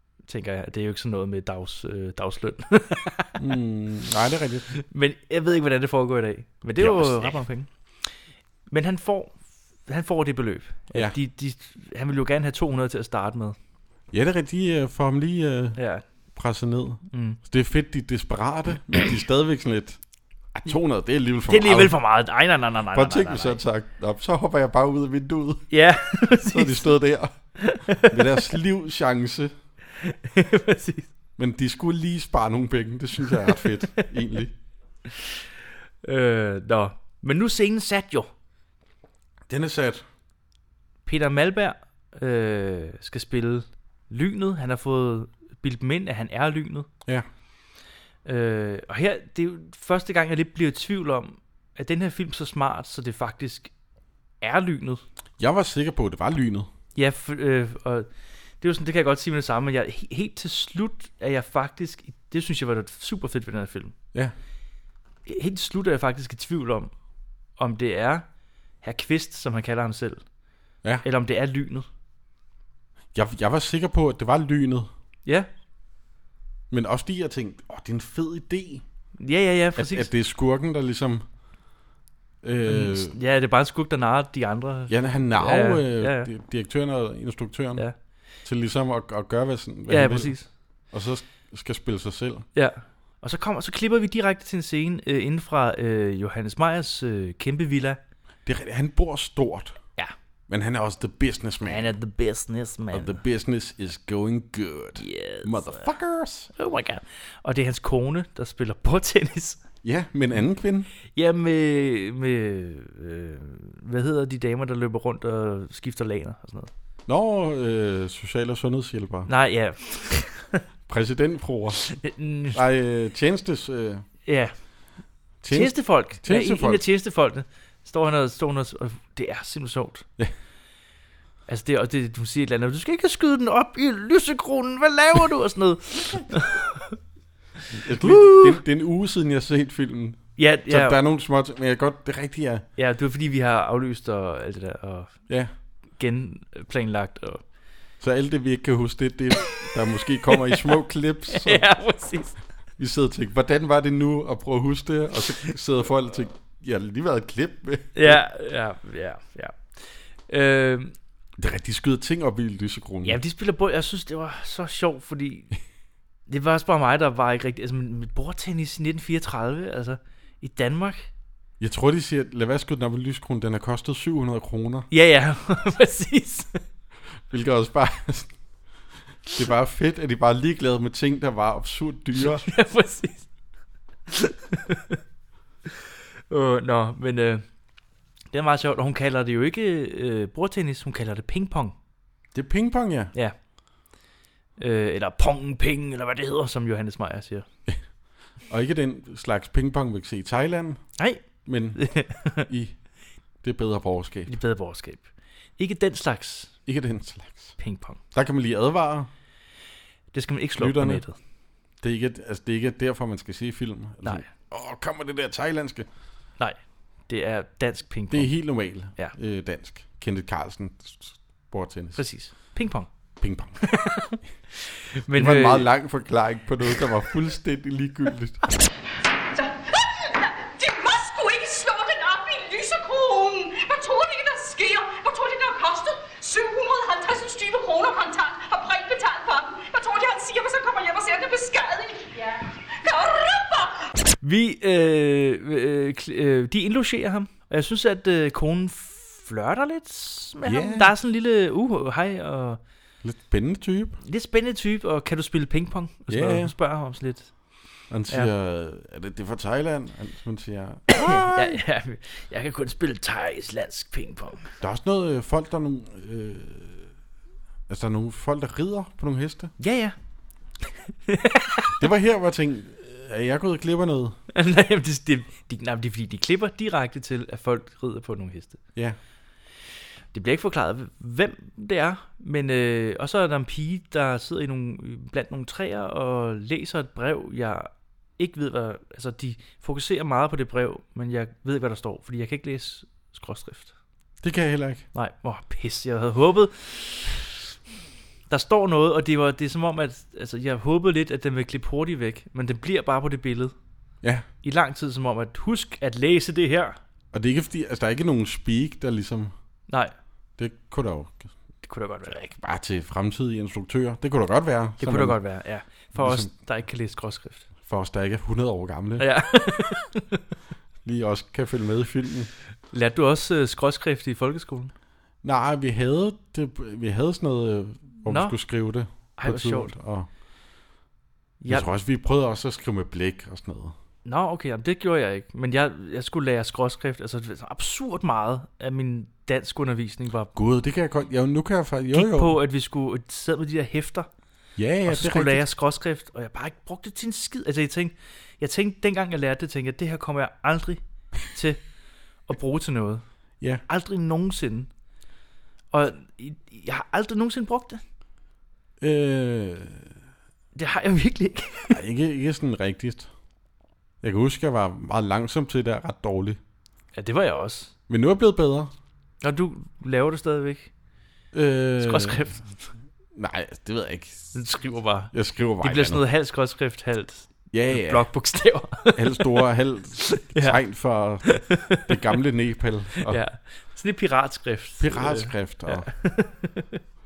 Tænker jeg, det er jo ikke sådan noget med dags, øh, dagsløn. Mm, nej, det er rigtigt. Men jeg ved ikke, hvordan det foregår i dag. Men det er Det er jo også- ret mange penge. Men han får, han får det beløb. Ja. De, de, han vil jo gerne have 200 til at starte med. Ja, det er rigtigt. De øh, får ham lige øh, ja. presset ned. Mm. Så det er fedt, de er desperate, men de er stadigvæk sådan lidt... "Ah, 200, det er alligevel for Det er meget. alligevel for meget. Ej, nej, nej, nej, nej, Prøv nej, at tænke, nej, hvis jeg havde sagt, "Nå, så hopper jeg bare ud af vinduet. Ja, Så havde de stået der med deres livschance. præcis. Men de skulle lige spare nogle penge. Det synes jeg er ret fedt, egentlig. Øh, nå. Men nu er scenen sat jo. Den er sat. Peter Malberg øh, skal spille lynet. Han har fået bildt dem ind, at han er lynet. Ja. Øh, og her, det er jo første gang, jeg lidt bliver i tvivl om, at den her film så smart, så det faktisk er lynet. Jeg var sikker på, at det var lynet. Ja, f- øh, og det er jo sådan, det kan jeg godt sige med det samme, men jeg, he- helt til slut er jeg faktisk, det synes jeg var super fedt ved den her film. Ja. Helt til slut er jeg faktisk i tvivl om, om det er herr Kvist, som han kalder ham selv, ja. eller om det er lynet. Jeg, jeg var sikker på, at det var lynet. Ja. Men også de, jeg tænkte, åh, det er en fed idé. Ja, ja, ja, At, præcis. at det er skurken, der ligesom... Øh, Ja, det er bare en skug, der narrer de andre. ja, han narver Ja, ja, ja, ja, ja. Øh, di- direktøren og instruktøren Ja. til ligesom at, at gøre, hvad, sådan, hvad Ja, han vil. præcis. Og så skal spille sig selv. Ja. Og så, kommer, så klipper vi direkte til en scene øh, inden fra øh, Johannes Meyers øh, kæmpe villa. Det, er rigtigt, han bor stort. Ja. Men han er også the businessman. Han er the businessman. And the business is going good. Yes. Motherfuckers. Oh my god. Og det er hans kone, der spiller bordtennis. Ja, med en anden kvinde. Ja, med, med øh, hvad hedder de damer, der løber rundt og skifter laner og sådan noget. Nå, øh, social- og sundhedshjælpere. Nej, ja. Præsidentproer. Nej, øh, tjenestes... Øh, Ja. Tjeneste- Tjenestefolk. Tjenestefolk. Ja, en- en af Tjenestefolk. tjenestefolkene. Står han og står han og, og det er simpelthen sjovt. Ja. Altså det, er- og det, hun siger et eller andet, du skal ikke skyde den op i lysekronen, hvad laver du? Og sådan noget. Jeg skal lige- det, er- det er en uge siden, jeg har set filmen. Ja, Så ja. der er nogle små... ting, Men jeg kan godt, det rigtige er... ja, det er fordi, vi har aflyst og alt det der, og Ja. genplanlagt. Og... Så alt det, vi ikke kan huske, det er det, der måske kommer i små klip. Så Ja, præcis. Vi sidder og tænker, hvordan var det nu at prøve at huske det? Og så sidder folk og tænker, jeg har lige været et klip med. Ja, ja, ja, ja. Øh, Det er rigtigt, de skyder ting op i lysekronen. Ja, de spiller bord. Jeg synes, det var så sjovt, fordi det var også bare mig, der var ikke rigtig... Altså, men men bordtennis i 1934, altså i Danmark. Jeg tror, de siger, lad være skyde den op i lyskronen, den har kostet 700 kroner. Ja, ja, præcis. Hvilket også bare... det er bare fedt, at de bare er ligeglade med ting, der var absurd dyre. ja, præcis. uh, nå, men øh, det er meget sjovt. Og hun kalder det jo ikke øh, bordtennis, hun kalder det pingpong. Det er pingpong, ja. Ja. Øh, eller pong-ping, eller hvad det hedder, som Johannes Meyer siger. Og ikke den slags pingpong, vi kan se i Thailand. Nej. Men i det bedre borgerskab. Det bedre borgerskab. Ikke den slags. Ikke den slags. Pingpong. Der kan man lige advare. Det skal man ikke slå op på lytterne. nettet. Det er, ikke, altså, det er ikke derfor, man skal se film. Altså, Nej. Åh, kommer det der thailandske? Nej, det er dansk pingpong. Det er helt normalt Ja. øh, dansk. Kenneth Carlsen, s- s- bordtennis. Præcis. Pingpong. Pingpong. Men, det var en øh, meget lang forklaring på noget, der var fuldstændig ligegyldigt. De må sgu ikke slå den op i lysekronen. Hvad tror de, der sker? Hvad tror de, der har kostet 750.000 kroner kontant og bredt betalt for den? Hvad tror de, han siger, hvis han kommer hjem og ser den beskadiget? Ja. Karabba! Vi, øh, øh, kl- øh, de indlogerer ham, og jeg synes, at øh, konen flørter lidt med Ja. ham. Der er sådan en lille, uh, hej, og Lidt spændende type. lidt spændende type, og kan du spille pingpong? Og sådan Ja, noget. ja. Hun spørger ham om sådan lidt. Og Han Ja. siger, ja. er det, det er fra Thailand? Han hun siger, Ja, ja, jeg kan kun spille thailandsk pingpong. der er også noget øh, folk, der er nogle... Øh, altså, der er nogle folk, der rider på nogle heste. Ja, ja. det var her, hvor jeg tænkte, "Øh, er jeg gået glip af noget? nej, jamen, det, det, de, nej, men det er fordi, de klipper direkte til, at folk rider på nogle heste. Ja. Det bliver ikke forklaret, hvem det er, men øh, og så er der en pige, der sidder i nogle, blandt nogle træer og læser et brev, jeg ikke ved, hvad... Altså, de fokuserer meget på det brev, men jeg ved ikke, hvad der står, fordi jeg kan ikke læse skråstrift. Det kan jeg heller ikke. Nej, hvor pis, jeg havde håbet. Der står noget, og det, var, det er som om, at altså, jeg håbede lidt, at den ville klippe hurtigt væk, men den bliver bare på det billede. Ja. I lang tid, som om, at husk at læse det her. Og det er ikke fordi, altså der er ikke nogen speak, der ligesom... Nej. Det kunne der jo... Det kunne da godt være. Ikke bare til fremtidige instruktører. Det kunne da godt være. Det kunne da godt være, ja. For os, der ikke kan læse skråskrift. For os, der ikke er 100 år gamle. ligesom Ja. lige også kan følge med i filmen. Lærte du også øh, skråskrift i folkeskolen? Nej, vi havde, det, vi havde sådan noget, øh, hvor Nå. vi skulle skrive det. Ej, på hvor et tidspunkt, sjovt. Og jeg Jeg- tror også, vi prøvede også at skrive med blæk og sådan noget. Nå, okay, jamen, det gjorde jeg ikke. Men jeg, jeg skulle lære skråskrift. Altså, det var så absurd meget af min danskundervisning var Gud, det kan jeg godt. Jo, nu kan jeg faktisk... Jo, gik jo. på, at vi skulle sidde med de der hæfter. Ja, ja, og så det er skulle lære rigtigt. skråskrift, og jeg bare ikke brugte det til en skid. Altså, jeg tænkte, jeg tænkte dengang jeg lærte det, tænkte jeg, det her kommer jeg aldrig til at bruge til noget. Ja. Aldrig nogensinde. Og i- i- jeg har aldrig nogensinde brugt det. Øh... Det har jeg virkelig ikke. Nej, ikke, ikke sådan rigtigt. Jeg kan huske, jeg var meget langsom til det, og ret dårlig. Ja, det var jeg også. Men nu er jeg blevet bedre. Når du laver det stadigvæk. Øh... Skråskrift. Nej, det ved jeg ikke. Du skriver bare. Jeg skriver bare Det bliver et eller sådan noget halvt skråskrift, halvt Ja, ja. blokbogstaver. halv store, halv tegn for det gamle Nepal. Og... Ja, sådan lidt piratskrift. Piratskrift, og Ja.